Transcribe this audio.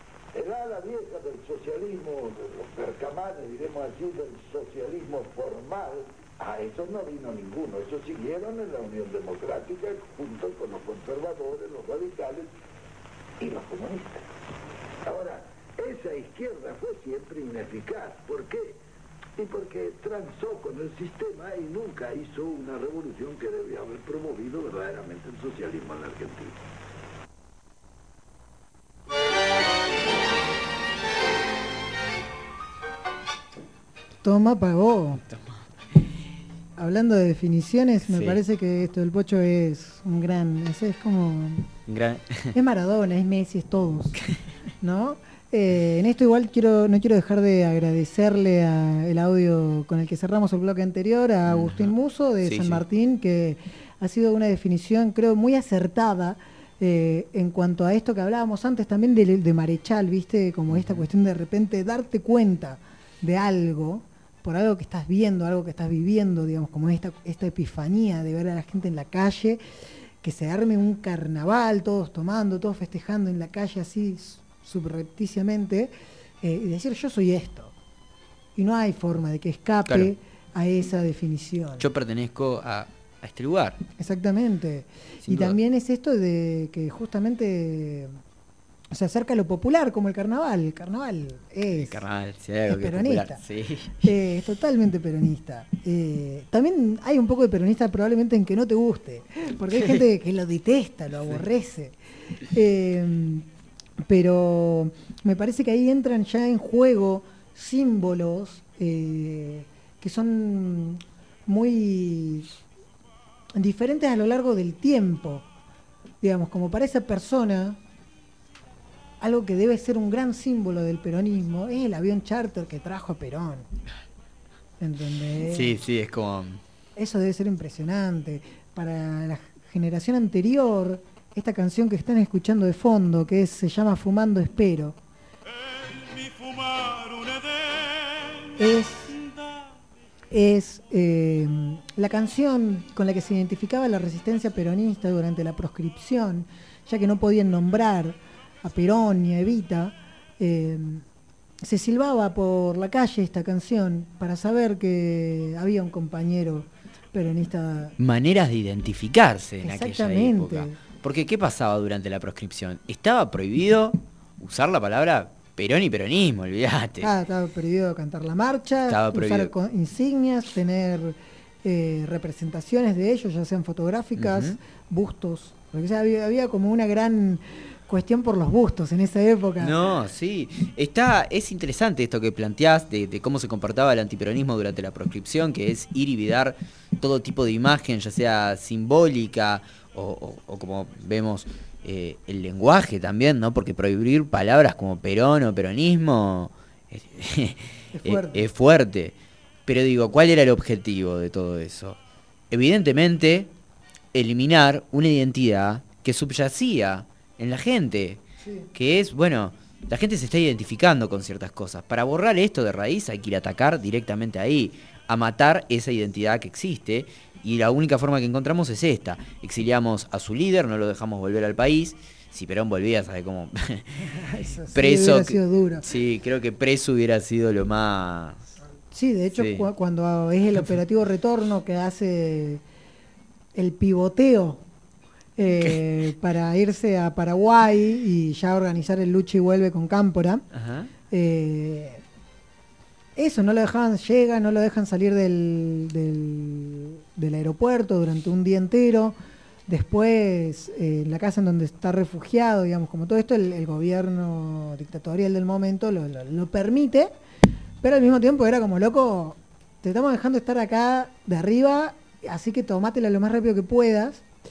El ala vieja del socialismo, de los percamanes, diremos así, del socialismo formal, a eso no vino ninguno. Eso siguieron en la Unión Democrática junto con los conservadores, los radicales y los comunistas. Ahora, esa izquierda fue siempre ineficaz. ¿Por qué? Y porque transó con el sistema y nunca hizo una revolución que debía haber promovido verdaderamente el socialismo en la Argentina. Toma, pagó. Hablando de definiciones, me Sí. parece que esto del Pocho es un gran, es, es como, Gran- es Maradona, es Messi, es todos, ¿no? Eh, en esto igual quiero, no quiero dejar de agradecerle a el audio con el que cerramos el bloque anterior a Agustín Muso de Sí, San sí. Martín, que ha sido una definición creo muy acertada eh, en cuanto a esto que hablábamos antes también de, de Marechal, ¿viste? Como esta cuestión de repente darte cuenta de algo, por algo que estás viendo, algo que estás viviendo, digamos, como esta, esta epifanía de ver a la gente en la calle, que se arme un carnaval, todos tomando, todos festejando en la calle así subrepticiamente, eh, y decir yo soy esto. Y no hay forma de que escape Claro. a esa definición. Yo pertenezco a, a este lugar. Exactamente. Sin y duda. también es esto de que justamente se acerca a lo popular, como el carnaval. El carnaval es, Carnaval, sí, es es peronista. popular, sí. Eh, es totalmente peronista. Eh, también hay un poco de peronista probablemente en que no te guste, porque hay gente que lo detesta, lo aborrece. Eh, pero me parece que ahí entran ya en juego símbolos que son muy diferentes a lo largo del tiempo. Digamos, como para esa persona, algo que debe ser un gran símbolo del peronismo es el avión charter que trajo a Perón. ¿Entendés? Sí, sí, es como. Eso debe ser impresionante. Para la generación anterior, esta canción que están escuchando de fondo, que es- se llama Fumando Espero, es, es eh, la canción con la que se identificaba la resistencia peronista durante la proscripción, ya que no podían nombrar a Perón ni a Evita. eh, se silbaba por la calle esta canción para saber que había un compañero peronista. Maneras de identificarse en aquella época. Porque, ¿qué pasaba durante la proscripción? Estaba prohibido usar la palabra Perón y peronismo, olvídate. Ah, estaba prohibido cantar la marcha, Estaba usar insignias, tener eh, representaciones de ellos, ya sean fotográficas, bustos. Porque había, había como una gran cuestión por los bustos en esa época. No, sí. Está, es interesante esto que planteás de, de cómo se comportaba el antiperonismo durante la proscripción, que es ir y vidar todo tipo de imagen, ya sea simbólica o, o- o como vemos eh, el lenguaje también, ¿no? Porque prohibir palabras como perón o peronismo es, fuerte. es fuerte. Pero digo, ¿cuál era el objetivo de todo eso? Evidentemente, eliminar una identidad que subyacía en la gente que es, bueno, la gente se está identificando con ciertas cosas. Para borrar esto de raíz hay que ir a atacar directamente ahí, a matar esa identidad que existe. Y la única forma que encontramos es esta. Exiliamos a su líder, no lo dejamos volver al país. Si Perón volvía, ¿sabe cómo? Eso sí preso. hubiera sido duro. Sí, creo que preso hubiera sido lo más... Sí, de hecho, Sí. cu- cuando es el operativo retorno que hace el pivoteo eh, para irse a Paraguay y ya organizar el lucha y vuelve con Cámpora, Ajá. eh, eso, no lo dejaban, llega, no lo dejan salir del, del, del aeropuerto durante un día entero. Después, eh, en la casa en donde está refugiado, digamos, como todo esto, el, el gobierno dictatorial del momento lo, lo- lo permite, pero al mismo tiempo era como, loco, te estamos dejando estar acá de arriba, así que tomátela lo más rápido que puedas.